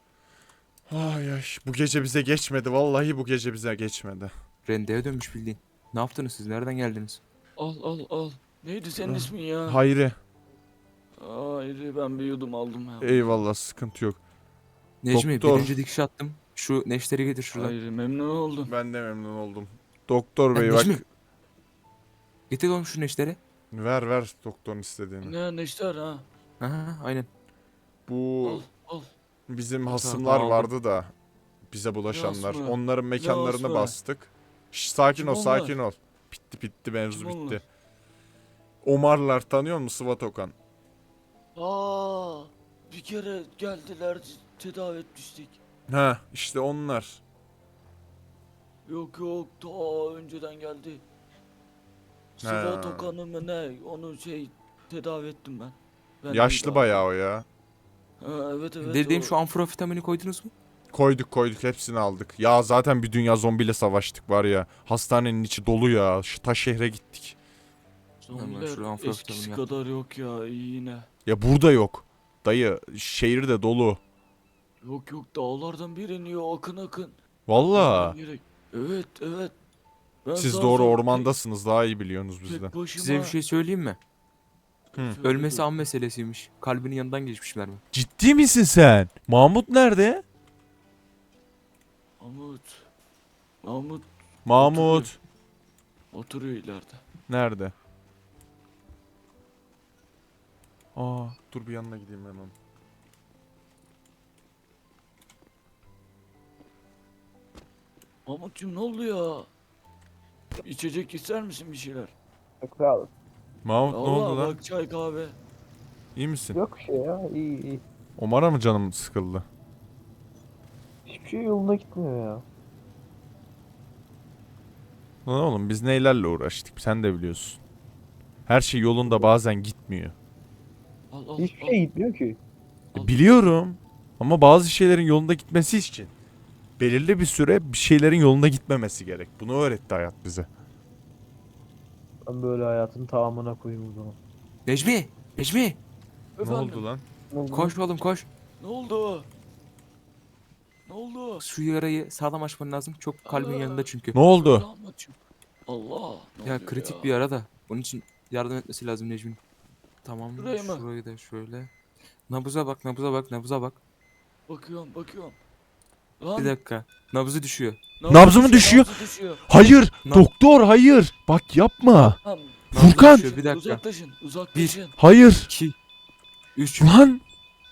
Ay ay bu gece bize geçmedi vallahi bu gece bize geçmedi. Rendeye dönmüş bildiğin. Ne yaptınız siz? Nereden geldiniz? Al al al. Neydi senin ismin ya? Hayri Hayır ben bir yudum aldım ya. eyvallah sıkıntı yok. Necmi Doktor. birinci dikiş attım. Şu neşteri getir şuradan. Hayır memnun oldum. Ben de memnun oldum. Doktor Ha, bey bak Necmi. Getir oğlum şu neşteri. ver ver doktorun istediğini. Ne neşter ha? Aha aynen. Bu Al al. bizim hasımlar aldım. vardı da bize bulaşanlar. hasmı? Onların mekanlarını hasmı? bastık. Şş, sakin Kim ol onlar? sakin ol. Bitti bitti mevzu Kim bitti. onlar? Omarlar tanıyor musun Sıvat Okan? Aa, bir kere geldiler tedavi etmiştik. Ha işte onlar. Yok yok daha önceden geldi. Sıra tokanı mı ne onu şey tedavi ettim ben. ben Yaşlı bayağı o ya. Ha, evet evet. Dediğim o- şu amforafitamini koydunuz mu? Koyduk koyduk hepsini aldık. Ya zaten bir dünya zombiyle savaştık var ya. Hastanenin içi dolu ya. Şu ta şehre gittik. Zombiler eskisi kadar yok ya iyi yine. Ya burada yok. Dayı şehir de dolu. Yok yok dağlardan bir iniyor akın akın. Valla. Evet evet. Ben Siz doğru ormandasınız daha iyi biliyorsunuz bizden. başıma. Size bir şey söyleyeyim mi? Hı. Ölmesi an meselesiymiş. Kalbinin yanından geçmişler mi? Ciddi misin sen? Mahmut nerede? Mahmut. Mahmut Mahmut. oturuyor ileride. Nerede? Aa, dur bir yanına gideyim hemen. Mahmutcuğum ne oldu ya? İçecek ister misin bir şeyler? Olun. Mahmut ne oldu Allah lan? bak çay kahve. İyi misin? Yok bir şey ya. İyi iyi. Omar'a mı canım sıkıldı? Hiçbir şey yoluna gitmiyor ya. Lan oğlum biz neylerle uğraştık sen de biliyorsun. Her şey yolunda bazen gitmiyor. Al al Hiçbir al. şey gitmiyor ki. E, biliyorum. Ama bazı şeylerin yolunda gitmesi için belirli bir süre bir şeylerin yolunda gitmemesi gerek. Bunu öğretti hayat bize. Ben böyle hayatın tamamına koyayım o zaman. Necmi! Necmi! Efendim, lan? Koş oğlum koş. Ne oldu? Ne oldu? Şu yarayı sağlam açman lazım. Çok kalbin Aa. yanında çünkü. Ne oldu? Ne? Allah. ne Ya oluyor kritik ya? bir yara da. Onun için yardım etmesi lazım Necmi'nin. Tamam. Şurayı mı? Şurayı da şöyle. Nabıza bak, nabıza bak, nabıza bak. Bakıyorum, bakıyorum. Lan, Bir dakika. Nabızı düşüyor. Nabzı mı düşüyor? nabzı düşüyor. Hayır Nab- doktor hayır. Bak yapma. Nabzı Furkan! düşüyor. Bir dakika. Uzaklaşın, uzaklaşın. Hayır. 2 3 Lan